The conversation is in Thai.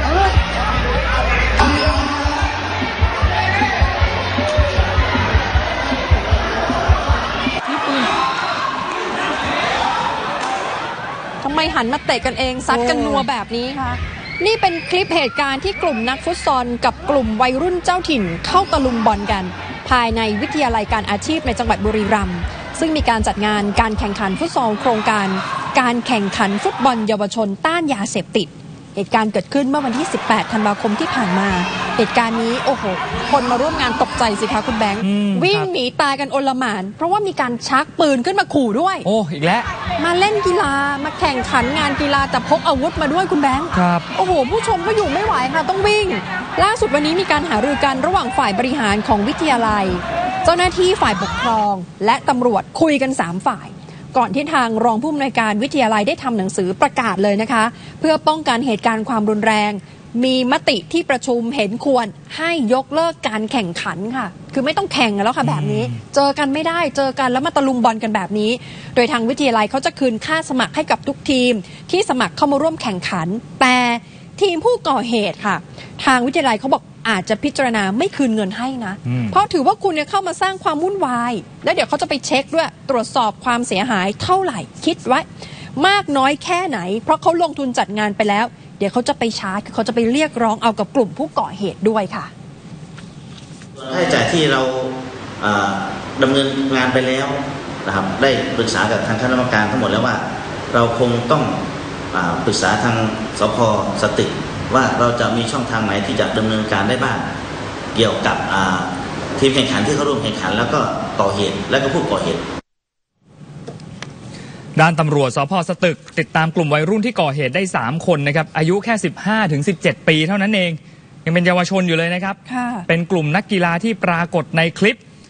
หันมาเตะกันเองซัดกันนัวแบบนี้คะนี่เป็นคลิปเหตุการณ์ที่กลุ่มนักฟุตซอลกับกลุ่มวัยรุ่นเจ้าถิ่นเข้าตะลุมบอลกัน ภายในวิทยาลัยการอาชีพในจังหวัดบุรีรัมย์ซึ่งมีการจัดงานการแข่งขันฟุตซอลโครงการ การแข่งขันฟุตบอลเยาวชนต้านยาเสพติด เหตุการณ์เกิดขึ้นเมื่อวันที่ 18 ธันวาคมที่ผ่านมา เหตุการณ์นี้โอ้โห คนมาร่วมงานตกใจสิคะคุณแบงค์อืมวิ่งครับหนีตายกันโอลหมาน เพราะว่ามีการชักปืนขึ้นมาขู่ด้วย โอ้ อีกแล้ว มาเล่นกีฬามาแข่งขันงานกีฬาแต่พกอาวุธมาด้วยคุณแบงค์ ครับ โอ้โห ผู้ชมก็อยู่ไม่ไหวค่ะต้องวิ่ง ล่าสุดวันนี้มีการหารือกันระหว่างฝ่ายบริหารของวิทยาลัย เจ้าหน้าที่ฝ่ายปกครอง และตำรวจคุยกัน 3 ฝ่ายก่อนที่ทางรองผู้อำนวยการวิทยาลัยได้ทำหนังสือประกาศเลยนะคะ เพื่อป้องกันเหตุการณ์ความรุนแรง มีมติที่ประชุมเห็นควรให้ยกเลิกการแข่งขันค่ะ คือไม่ต้องแข่งกันแล้วค่ะแบบนี้ เจอกันไม่ได้เจอกันแล้วมาตะลุมบอลกันแบบนี้ โดยทางวิทยาลัยเขาจะคืนค่าสมัครให้กับทุกทีม ที่สมัครเข้ามาร่วมแข่งขัน แต่ทีมผู้ก่อเหตุค่ะ ทางวิทยาลัยเขาบอกอาจจะพิจารณาไม่คืนเงินให้นะอืมเพราะถือว่าคุณเนี่ยเข้ามาสร้างความวุ่นวาย แล้วเดี๋ยวเขาจะไปเช็คด้วยตรวจสอบความเสียหายเท่าไหร่คิดไว้ มากน้อยแค่ไหน เพราะเขาลงทุนจัดงานไปแล้วเดี๋ยวเขาจะไปชาร์จเขาจะไปเรียกร้องเอากับกลุ่มผู้ก่อเหตุด้วยค่ะค่าใช้จ่ายที่เราเอ่อดำเนินงานไปแล้วนะครับได้ปรึกษากับทางคณะกรรมการทั้งหมดแล้วว่า เราคงต้องอปรึกษาทางสพสตึกว่าเราจะมีช่องทางไหนที่จะดำเนินการได้บ้างเกี่ยวกับทีมแข่งขันที่เขาร่วมแข่งขัน แล้วก็ก่อเหตุและก็ผู้ก่อเหตุ ด้านตำรวจสพสตึก ติดตามกลุ่มวัยรุ่นที่ก่อเหตุได้ 3 คนนะครับ อายุแค่ 15ถึง17 ปีเท่านั้นเอง ยังเป็นเยาวชนอยู่เลยนะครับค่ะเป็นกลุ่มนักกีฬาที่ปรากฏในคลิป